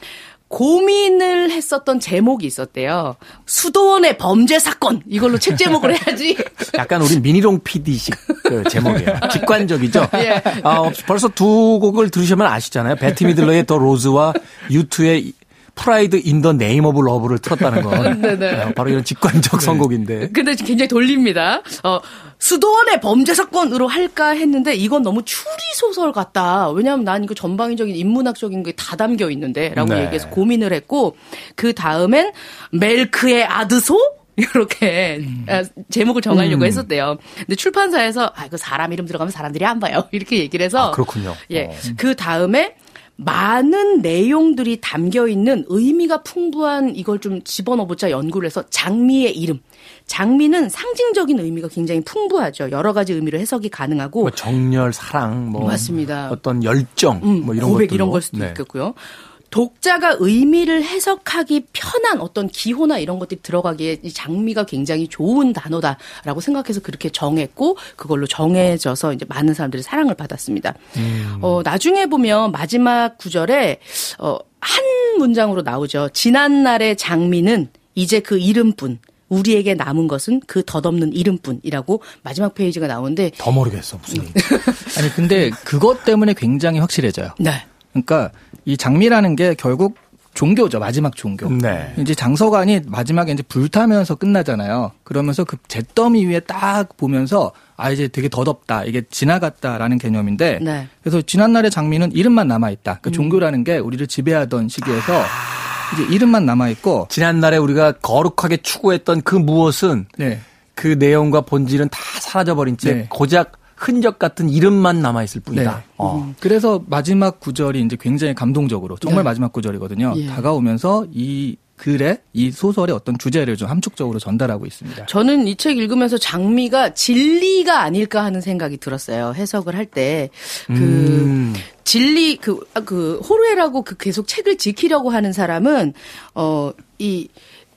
고민을 했었던 제목이 있었대요. 수도원의 범죄 사건. 이걸로 책 제목을 해야지. 약간 우리 미니롱 PD식 그 제목이에요. 직관적이죠. 예. 아, 벌써 두 곡을 들으시면 아시잖아요. 배트 미들러의 더 로즈와 유투의 프라이드 인 더 네임 오브 러브를 틀었다는 건 네네. 어, 바로 이런 직관적 선곡인데. 근데 굉장히 돌립니다. 어, 수도원의 범죄 사건으로 할까 했는데 이건 너무 추리 소설 같다. 왜냐하면 난 이거 전방위적인 인문학적인 게 다 담겨 있는데라고 네. 얘기해서 고민을 했고 그 다음엔 멜크의 아드소 이렇게 아, 제목을 정하려고 음. 했었대요. 근데 출판사에서 아, 그 사람 이름 들어가면 사람들이 안 봐요. 이렇게 얘기를 해서 아, 그렇군요. 예. 어. 그 다음에 많은 내용들이 담겨 있는 의미가 풍부한 이걸 좀 집어넣어보자 연구를 해서 장미의 이름. 장미는 상징적인 의미가 굉장히 풍부하죠. 여러 가지 의미로 해석이 가능하고 뭐 정열, 사랑, 뭐 맞습니다. 어떤 열정, 음, 뭐 이런 고백 것들로. 이런 걸 수도 네. 있겠고요. 독자가 의미를 해석하기 편한 어떤 기호나 이런 것들이 들어가기에 이 장미가 굉장히 좋은 단어다라고 생각해서 그렇게 정했고 그걸로 정해져서 이제 많은 사람들이 사랑을 받았습니다. 음. 어, 나중에 보면 마지막 구절에 어, 한 문장으로 나오죠. 지난날의 장미는 이제 그 이름뿐. 우리에게 남은 것은 그 덧없는 이름뿐이라고 마지막 페이지가 나오는데 더 모르겠어 무슨 얘기. 아니 근데 그것 때문에 굉장히 확실해져요. 네. 그러니까 이 장미라는 게 결국 종교죠. 마지막 종교. 네. 이제 장서관이 마지막에 이제 불타면서 끝나잖아요. 그러면서 그 잿더미 위에 딱 보면서 아 이제 되게 덧없다. 이게 지나갔다라는 개념인데 네. 그래서 지난날의 장미는 이름만 남아 있다. 그 종교라는 게 우리를 지배하던 시기에서 이제 이름만 남아 있고 지난날에 우리가 거룩하게 추구했던 그 무엇은 네. 그 내용과 본질은 다 사라져 버린 채 네. 고작 흔적 같은 이름만 남아 있을 뿐이다. 네. 어. 그래서 마지막 구절이 이제 굉장히 감동적으로 정말 마지막 구절이거든요. 예. 다가오면서 이 글에 이 소설의 어떤 주제를 좀 함축적으로 전달하고 있습니다. 저는 이 책 읽으면서 장미가 진리가 아닐까 하는 생각이 들었어요. 해석을 할 때. 그, 음. 진리, 그, 아, 그, 호르에라고 그 계속 책을 지키려고 하는 사람은, 어, 이,